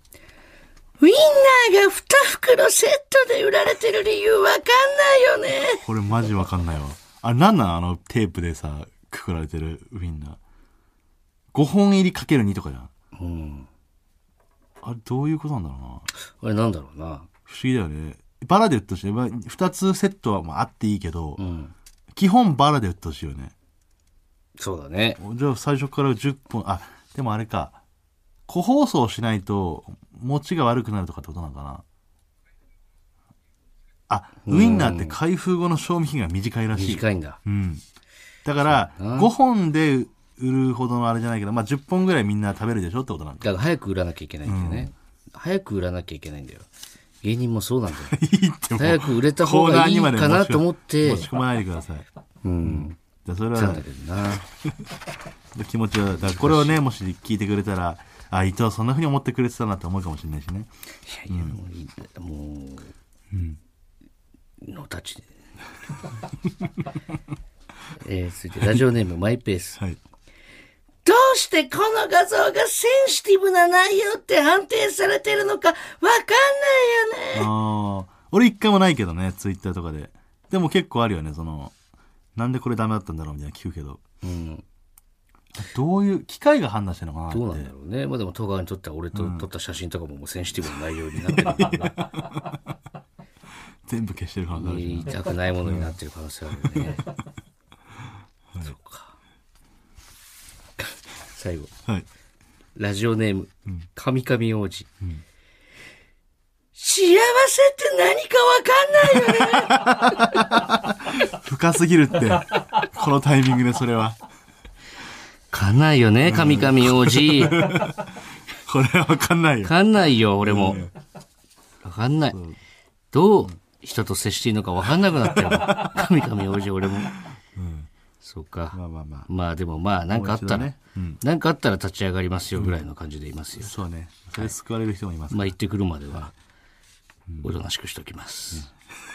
ウィンナーが2袋セットで売られてる理由わかんないよね。これマジわかんないわ。あれなんなんあのテープでさ、くくられてるウィンナー。5本入りかける2とかじゃうん。ん。あれどういうことなんだろあうな。れなんだろうな。不思議だよねバラで売ってほしい、まあ、2つセットはまああっていいけど、うん。基本バラで売ってほしいよねそうだね。じゃあ最初から10本あでもあれか個包装しないと、持ちが悪くなるとかってことなのかなあ、ウインナーって開封後の賞味期限が短いらしい。短いんだ。うん。だから、5本で売るほどのあれじゃないけど、まあ10本ぐらいみんな食べるでしょってことなんだ。だから早く売らなきゃいけないんだよね。早く売らなきゃいけないんだよ。芸人もそうなんだよ。いいってもう早く売れた方がいいかなと思って持ち込まないでください。うん。じゃあそれなんはだけどな。気持ちは、だからこれをね、もし聞いてくれたら、あ、伊藤はそんな風に思ってくれてたなって思うかもしれないしね。いやいや、もういいんだよ、もう、のた ちで。えー、続いて、ラジオネーム、マイペース。はい。どうしてこの画像がセンシティブな内容って判定されてるのかわかんないよね。ああ、俺一回もないけどね、ツイッターとかで。でも結構あるよね、その、なんでこれダメだったんだろうみたいな聞くけど。うん、どういう、機械が判断してるのかなって。どうなんだろうね。まあでも、戸川にとっては俺と撮った写真とかももうセンシティブな内容になってる からな。全部消してる可能性あるし言いたくないものになってる可能性あるよね。そうか。最後。な。はい。ラジオネーム、カミカミ王子。幸せって何かわかんないよね。深すぎるって。このタイミングでそれは。 かんないよね、カミカミ王子。 これはわかんないよ。かんないよ、俺も。わかんない。どう人と接していいのかわかんなくなった よ。カミカミ王子、俺も。そうまあか。まあまあ。まあでもまあ、なんかあったもらう一、度ねなんかあったら立ち上がりますよぐらいの感じでいますよ。そうね。それで救われる人もいます。まあ、行ってくるまでは、おとなしくしておきます。